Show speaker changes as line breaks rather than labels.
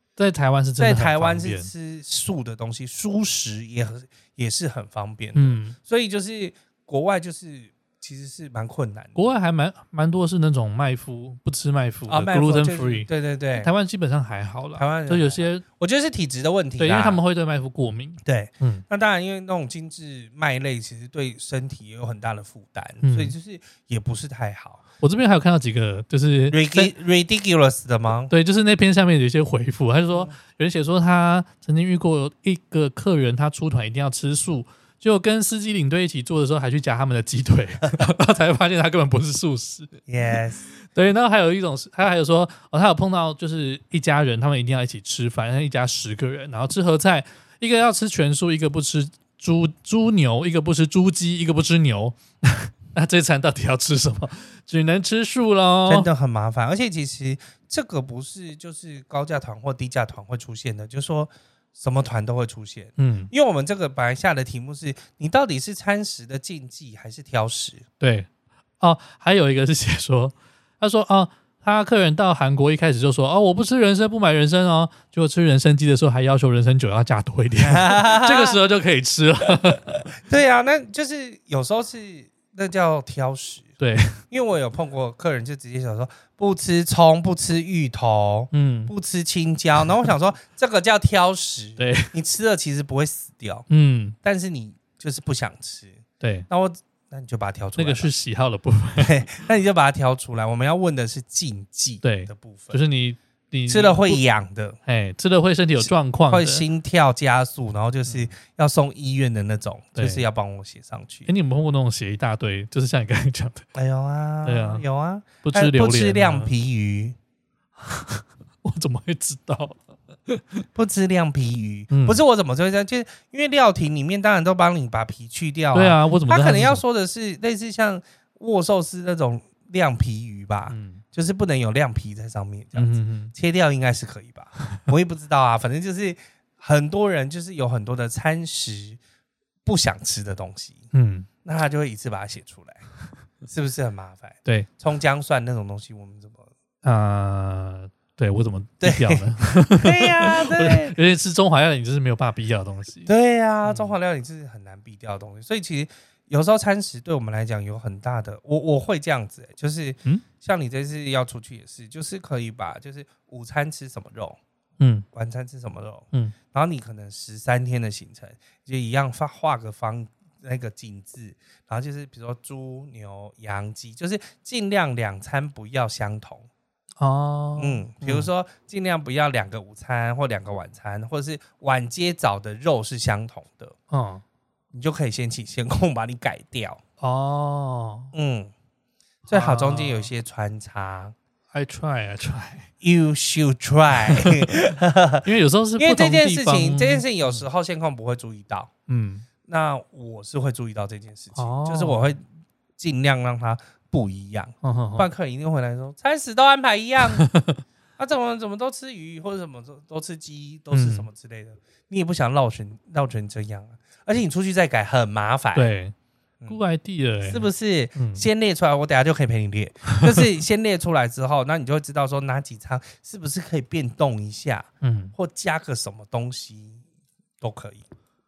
在台湾是真
在
的很
台湾
方便
是吃素的东西，素食也很也是很方便的。
嗯，
所以就是国外就是其实是蛮困难的。
国外还蛮蛮多是那种麦麸不吃麦麸的
啊麦麸就
gluten
是
free，
对对对
台，湾基本上还好啦，
台湾人
就有
还
些
我觉得是啊体质的问题啦。
对，因为他们会对麦麸过敏。
对，
嗯
那当然因为那种精致麦类其实对身体也有很大的负担，
嗯
所以就是也不是太好。
我这边还有看到几个，就是在
Ridic- ridiculous 的吗？
对，就是那篇下面有一些回复，他就
嗯
说有人写说他曾经遇过一个客人，他出团一定要吃素，就跟司机领队一起做的时候还去夹他们的鸡腿， 然后才发现他根本不是素食。
Yes，
对，然后还有一种是，他还有说哦，他有碰到就是一家人，他们一定要一起吃饭，一家十个人，然后吃合菜，一个要吃全素，一个不吃猪猪牛，一个不吃猪鸡，一个不吃牛。 那这餐到底要吃什么？只能吃素喽。
真的很麻烦。而且其实这个不是就是高价团或低价团会出现的，就是说什么团都会出现。
嗯，
因为我们这个本来下的题目是你到底是餐食的禁忌还是挑食？
对，哦，还有一个是写说，他说哦，他客人到韩国一开始就说哦，我不吃人参，不买人参哦，结果吃人参鸡的时候还要求人参酒要加多一 点，这个时候就可以吃了。
对啊，那就是有时候是那叫挑食，
对，
因为我有碰过客人就直接想说不吃葱、不吃芋头、
嗯
不吃青椒，然后我想说这个叫挑食，
对，
你吃了其实不会死掉，
嗯，
但是你就是不想吃，
对，
那我那你就把它挑出
那
来吧，
个是喜好的部分，
那你就把它挑出来。我们要问的是禁忌
对
的部分，
就是你你
吃了会痒的。
哎，吃了会身体有状况的，
会心跳加速，然后就是要送医院的那种，
嗯对
就是要帮我写上去
哎，。你有没有碰过那种写一大堆，就是像你刚才讲 的，
哎呦啊，
对啊
有啊，
不
哎
吃榴莲、
不吃亮，皮鱼，
我怎么会知道？
不吃亮皮鱼，
嗯
不是我怎么会这样？就是因为料亭里面当然都帮你把皮去掉、
对，啊，我怎么
哦他
知道
可能要
是什
说的是类似像握寿司那种亮皮鱼吧，
么嗯
就是不能有亮皮在上面这样
嗯
子，
嗯
切掉应该是可 以吧？我也不知道啊，反正就是很多人就是有很多的餐食不想吃的东西。
嗯，
那他就会一次把它写 出来，是不是很麻烦？
对，
葱姜蒜那种东西，我们 怎么？
啊，对我怎么低
对
调呢？
对呀、对
有点是中华料理，你就是没有办法必要的东西。
对呀、
嗯
中华料理是很难避掉的东西，所以其实有时候餐食对我们来讲有很大的，我我会这样子、欸就是
嗯
像你这次要出去也是，就是可以把就是午餐吃什么肉，
嗯
晚餐吃什么肉，
嗯，
然后你可能十三天的行程就一样画画个方那个景致，然后就是比如说猪牛羊鸡，就是尽量两餐不要相同。
哦，
嗯，比如说尽量不要两个午餐或两个晚餐，或者是晚接早的肉是相同的，
嗯
你就可以先请先控把你改掉。
哦
嗯，最好中间
啊
有一些穿
哦
插。
，I try I try，
You should try，
因为有时候是
因为
不同
这件事
地方
情，这件事情有时候线控不会注意到，
嗯
那我是会注意到这件事情，
哦
就是我会尽量让它不一样。
嗯哼
不
哼
然客人一定会来说，餐食都安排一样， 啊，怎么怎么都吃鱼或者什么都都吃鸡，都吃什么之
嗯
类的，你也不想绕成绕成这样啊。而且你出去再改很麻烦，，
对
嗯
，Good idea，欸
是不是？
嗯
先列出来，我等下就可以陪你 列。就是先列出来之后，那你就会知道说哪几餐是不是可以变动一下，
嗯，
或加个什么东西都可以。